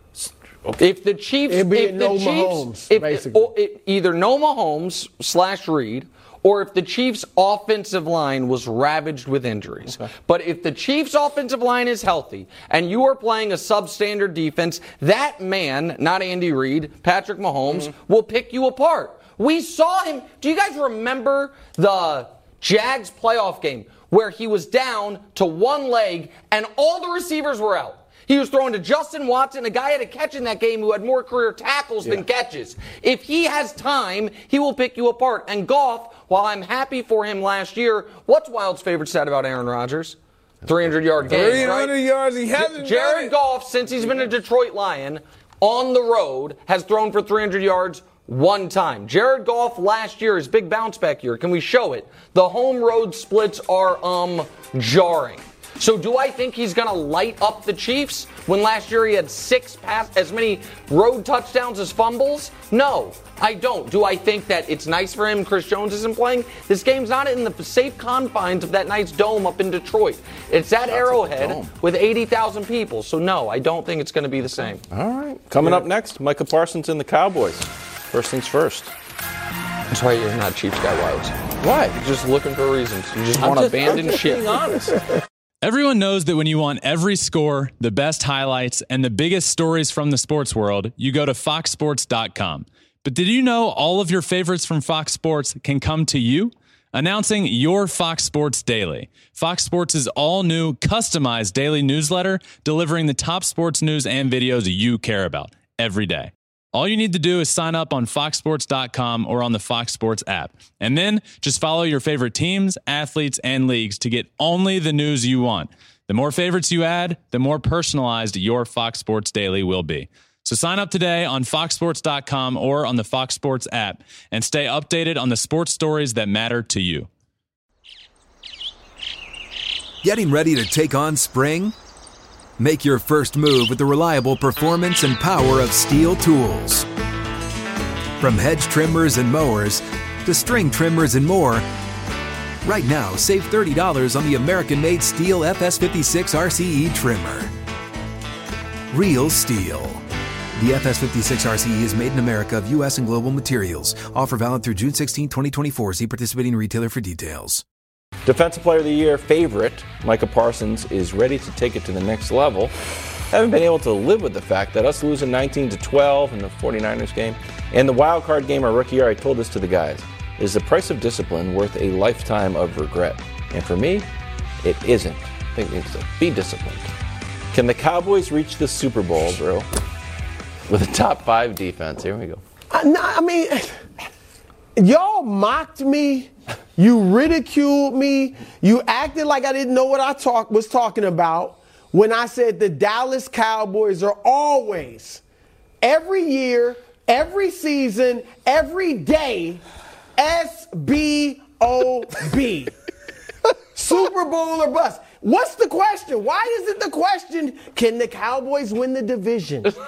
If the Chiefs, It'd be if the Chiefs, Mahomes, if, basically. it- either no Mahomes slash Reid, or if the Chiefs' offensive line was ravaged with injuries. But if the Chiefs' offensive line is healthy and you are playing a substandard defense, that man, not Andy Reid, Patrick Mahomes, mm-hmm. will pick you apart. We saw him. Do you guys remember the Jags playoff game where he was down to one leg and all the receivers were out? He was throwing to Justin Watson, a guy had a catch in that game who had more career tackles than catches. If he has time, he will pick you apart. And Goff, while I'm happy for him last year, what's Wildes' favorite stat about Aaron Rodgers? 300 yard game. 300 right? yards. He hasn't Jared. Goff, since he's been a Detroit Lion, on the road, has thrown for 300 yards one time. Jared Goff last year, his big bounce back year. Can we show it? The home road splits are um jarring. So do I think he's going to light up the Chiefs when last year he had six pass as many road touchdowns as fumbles? No, I don't. Do I think that it's nice for him Chris Jones isn't playing? This game's not in the safe confines of that nice dome up in Detroit. It's at Arrowhead with 80,000 people. So no, I don't think it's going to be the same. All right. Coming up next, Micah Parsons and the Cowboys. First things first. That's why you're not Chiefs guy Wildes. Why? You're just looking for reasons. You just I'm want to just- abandon I'm Everyone knows that when you want every score, the best highlights, and the biggest stories from the sports world, you go to foxsports.com. But did you know all of your favorites from Fox Sports can come to you? Announcing your Fox Sports Daily. Fox Sports' all new customized daily newsletter delivering the top sports news and videos you care about every day. All you need to do is sign up on foxsports.com or on the Fox Sports app. And then just follow your favorite teams, athletes, and leagues to get only the news you want. The more favorites you add, the more personalized your Fox Sports Daily will be. So sign up today on foxsports.com or on the Fox Sports app and stay updated on the sports stories that matter to you. Getting ready to take on spring? Make your first move with the reliable performance and power of STIHL tools. From hedge trimmers and mowers to string trimmers and more, right now save $30 on the American made STIHL FS56 RCE trimmer. Real STIHL. The FS56 RCE is made in America of U.S. and global materials. Offer valid through June 16, 2024. See participating retailer for details. Defensive Player of the Year favorite, Micah Parsons, is ready to take it to the next level. Haven't been able to live with the fact that us losing 19 to 12 in the 49ers game and the wild card game our rookie year, I told this to the guys, is the price of discipline worth a lifetime of regret? And for me, it isn't. I think it's to be disciplined. Can the Cowboys reach the Super Bowl, bro? With a top five defense. Here we go. I, no, I mean, y'all mocked me. You ridiculed me. You acted like I didn't know what I talk, was talking about when I said the Dallas Cowboys are always, every year, every season, every day, SBOB. Super Bowl or bust. What's the question? Why is it the question? Can the Cowboys win the division